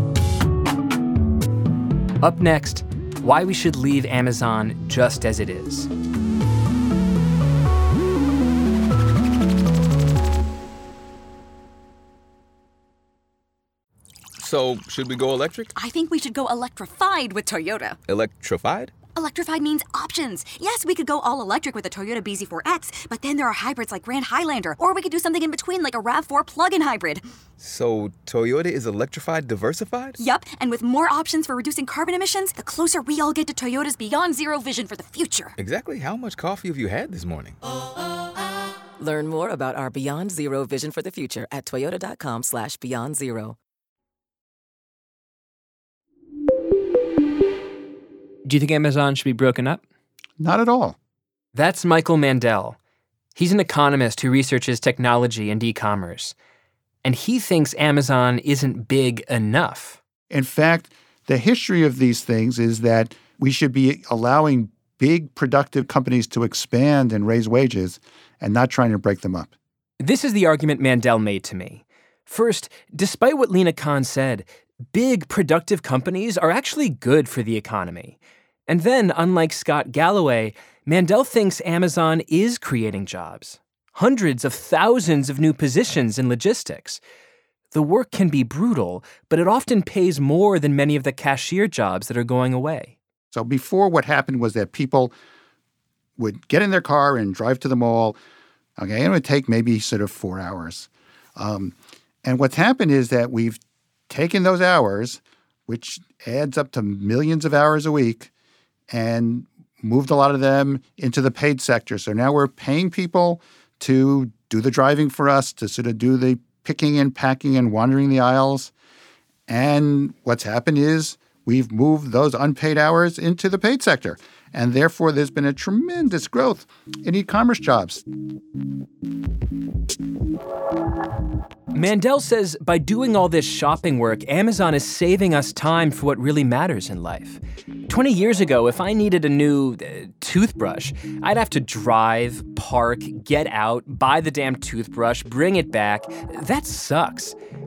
Up next, why we should leave Amazon just as it is. So, should we go electric? I think we should go electrified with Toyota. Electrified? Electrified means options. Yes, we could go all electric with a Toyota BZ4X, but then there are hybrids like Grand Highlander, or we could do something in between like a RAV4 plug-in hybrid. So, Toyota is electrified diversified? Yup, and with more options for reducing carbon emissions, the closer we all get to Toyota's beyond zero vision for the future. Exactly how much coffee have you had this morning? Learn more about our Beyond Zero vision for the future at toyota.com slash beyond zero. Do you think Amazon should be broken up? Not at all. That's Michael Mandel. He's an economist who researches technology and e commerce. and he thinks Amazon isn't big enough. In fact, the history of these things is that we should be allowing big productive companies to expand and raise wages and not trying to break them up. This is the argument Mandel made to me. First, despite what Lina Khan said, big productive companies are actually good for the economy. And then, unlike Scott Galloway, Mandel thinks Amazon is creating jobs hundreds of thousands of new positions in logistics. The work can be brutal, but it often pays more than many of the cashier jobs that are going away. So before what happened was that people would get in their car and drive to the mall. Okay, it would take maybe sort of four hours. Um, and what's happened is that we've taken those hours, which adds up to millions of hours a week, and moved a lot of them into the paid sector. So now we're paying people to do the driving for us, to sort of do the picking and packing and wandering the aisles. And what's happened is we've moved those unpaid hours into the paid sector. And therefore, there's been a tremendous growth in e commerce jobs. Mandel says by doing all this shopping work, Amazon is saving us time for what really matters in life. 20 years ago, if I needed a new uh, toothbrush, I'd have to drive, park, get out, buy the damn toothbrush, bring it back. That sucks.